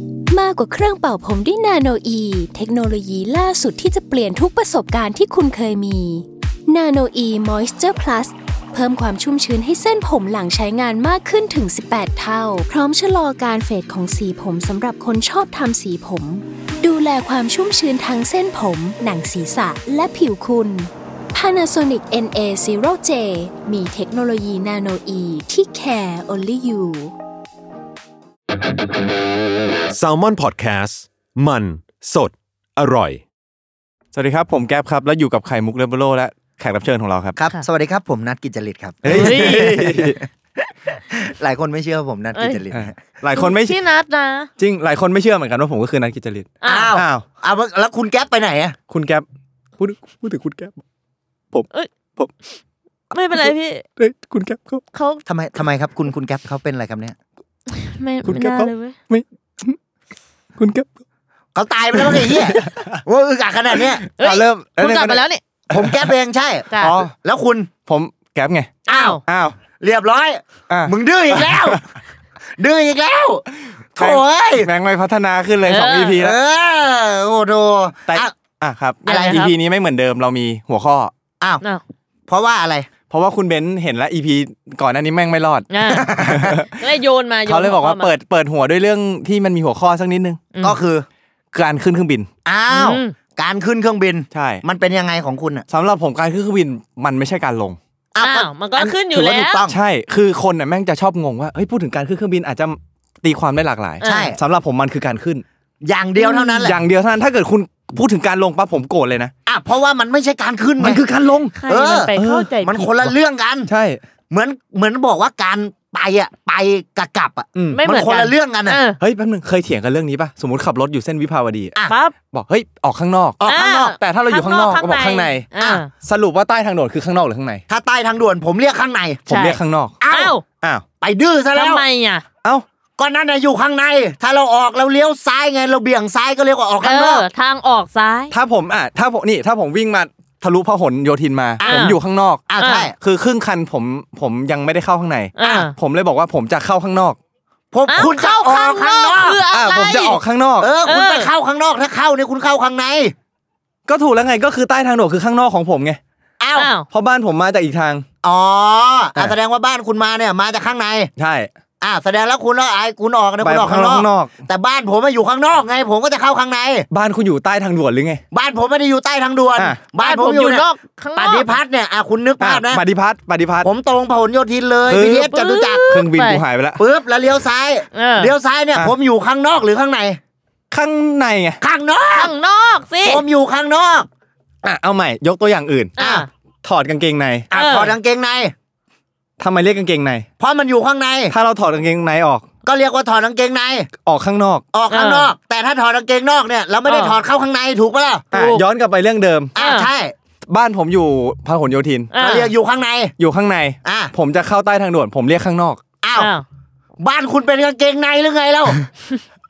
มากกว่าเครื่องเป่าผมด้วยนาโนอีเทคโนโลยีล่าสุดที่จะเปลี่ยนทุกประสบการณ์ที่คุณเคยมีนาโนอีมอยส์เจอร์พลัสเพิ่มความชุ่มชื้นให้เส้นผมหลังใช้งานมากขึ้นถึง 18 เท่า พร้อมชะลอการเฟดของสีผมสำหรับคนชอบทำสีผม ดูแลความชุ่มชื้นทั้งเส้นผม หนังศีรษะและผิวคุณ Panasonic NA0J มีเทคโนโลยีนาโนอีที่ care only you s a l m o n PODCAST มันสดอร่อย สวัสดีครับ ผมแก๊ปครับ แล้วอยู่กับไข่มุกเลเบโลและแขกรับเชิญของเราครับ ครับ สวัสดีครับ ผมนัทกิจจริตครับ เฮ้ย หลายคนไม่เชื่อผมนัทกิจจริตนะ หลายคนไม่ พี่นัดนะ จริง หลายคนไม่เชื่อเหมือนกันว่าผมก็คือนักกิจจริต อ้าว อ้าว อ้าวแล้วคุณแก๊ปไปไหนอะ คุณแก๊ปพูดพูดถึงคุณแก๊ปผม เอ้ย ไม่เป็นไรพี่ เอ้ยคุณแก๊ปเขา เขา ทำไมทำไมครับคุณคุณแก๊ปเขาเป็นอะไรครับเนี่ย ไม่ คุณ ไม่ แก น่า เขา เลยเว้ย ไม่ คุณแก๊ป เขาตายไปแล้วมั้งไอ้ เหี้ยว่าอึกอักขนาดเนี้ย อ้ย อ่ะเริ่ม คุณกลับมาแล้วนี่ ผมแก๊ปเองใช่ จ้ะ อ๋อแล้วคุณ ผมแก๊ปไง อ้าว อ้าว เรียบร้อย อ่ะ มึงดื้ออีกแล้ว ดื้ออีกแล้วโถ่เอ้ย แม่งไม่พัฒนาขึ้นเลยสอง เออ EP เอ แล้ว อโอ้โห แต่ อ้าว อ่ะครับ อะไรครับ อีพีนี้ไม่เหมือนเดิมเรามีหัวข้อ อ้าว อ้าว เพราะว่าอะไร เพราะว่าคุณเบนซ์เห็นแล้วอีพีก่อนหน้านี้แม่งไม่รอด อ่ะเลยโยนมาโยน เขาเลยบอกว่า ข้ม เปิดเปิดหัวด้วยเรื่องที่มันมีหัวข้อสักนิดนึง อืม ก็คือ การขึ้นเครื่องบิน อ้าว อืม การขึ้นเครื่องบิน ใช่ มันเป็นยังไงของคุณอะ สำหรับผมการขึ้นเครื่องบินมันไม่ใช่การลง อ้าว อ้าวมันก็ขึ้นอยู่ ถืา แล้ว ถูกต้อง ใช่ คือคนน่ะแม่งจะชอบงงว่า เฮ้ย พูดถึงการขึ้นเครื่องบินอาจจะตีความได้หลากหลาย ใช่ สำหรับผมมันคือการขึ้น อย่างเดียวเท่านั้นแหละ อย่างเดียวเท่านั้น ถ้าเกิดคุณพูดถึงการลงปั๊บผมโกรธเลยนะ อ่ะเพราะว่ามันไม่ใช่การขึ้นไง มันคือการลง ใครมันไปเข้าใจ มัน ผิด คนละเรื่องกัน ใช่ เหมือนเหมือนบอกว่าการไปอ่ะไปกับกลับอ่ะ อืม ไม่เหมือน คนละเรื่องกัน เอ อ่ะ อ เฮ้ย แป๊บนึง เคยเถียงกันเรื่องนี้ป่ะ สมมติขับรถอยู่เส้นวิภาวดีอะ ปั๊บ บอก เฮ้ย ออกข้างนอก ออกข้างนอก แต่ถ้าเราอยู่ข้างนอกก็บอกข้างใน อ่า สรุปว่าใต้ทางด่วนคือข้างนอกหรือข้างใน ถ้าใต้ทางด่วนผมเรียกข้างใน ผม ใช่ เรียกข้างนอก อ้าว อ้าว อ้าว ไปดื้อซะแล้ ทำ ว ไมอ่ะ เอ้า ก็นั่นน่ะอยู่ข้างใน ถ้าเราออกเราเลี้ยวซ้ายไงเราเบี่ยงซ้ายก็เรียกว่าออก เอ ข้างนอ อ ก ทางออกซ้าย ถ้าผมอ่ะถ้าผมนี่ ถ้าผมวิ่งมาทะลุพหลโยธินมา อ่า ผมอยู่ข้างนอก อ่าใช่ คือครึ่งคันผมผมยังไม่ได้เข้าข้างใน อ่า ผมเลยบอกว่าผมจะเข้าข้างนอก ผม อ้าว คุณจะ เข้า ออ ข้าก งน ข้าง อน ก อก คืออะ อ่า ไร ผมจะออกข้างนอก เออ คุณ เออ ไปเข้าข้างนอกถ้าเข้าเนี่ยคุณเข้าข้างใน ก็ถูกแล้วไงก็คือใต้ทางด่วนคือข้างนอกของผมไง อ้าว อ้าว เพราะบ้านผมมาจากอีกทาง อ๋ออ่ะ อ่ะ แสดงว่าบ้านคุณมาเนี่ยมาจากข้างใน ใช่ อ่ะแสดงแล้วคุณแล้วไอ้คุณออกเนี่ยคุณออกข้างนอก ข้างนอก แต่บ้านผมมาอยู่ข้างนอกไง ผมก็จะเข้าข้างใน บ้านคุณอยู่ใต้ทางด่วนหรือไง บ้านผมไม่ได้อยู่ใต้ทางด่วน อ่ะ บ้านผมอยู่ น เน อก ย ข้างน ป อก ฏิพัฒน์เนี่ยอ่ะคุณนึกภาพนะ ปฏิพัฒน์ปฏิพัฒน์ ผมตรงพหลโยธินเลย คือ พีเอสจตุจักร เครื่องบิน ไป กูหายไปแล้ว ปึ๊บแล้วเลี้ยวซ้าย เออ เลี้ยวซ้ายเนี่ย อ่ะ ผมอยู่ข้างนอกหรือข้างใน ข้างในไง ข้างนอก ข้างนอกสิ ผมอยู่ข้างนอก อ่ะเอาใหม่ยกตัวอย่างอื่น อ่ะ ถอดกางเกงใน อ่ะ เออ ถอดกางเกงใน ทำไมเรียกกางเกงใน เพราะมันอยู่ข้างใน ถ้าเราถอดกางเกงในออก ก็เรียกว่าถอดกางเกงใน ออกข้างนอก ออกข้างนอก แต่ถ้าถอดกางเกงนอกเนี่ยเราไม่ได้ เออ ถอดเข้าข้างในถูกปะล่ะ อ่ะ ถูก ย้อนกลับไปเรื่องเดิม อ่ะใช่ บ้านผมอยู่พหลโยธิน อ่ะ เราเรียกอยู่ข้างใน อยู่ข้างใน อ่ะ ผมจะเข้าใต้ทางด่วน ผมเรียกข้างนอก อ้าว อ้าว บ้านคุณเป็นกางเกงในหรือไงเล่า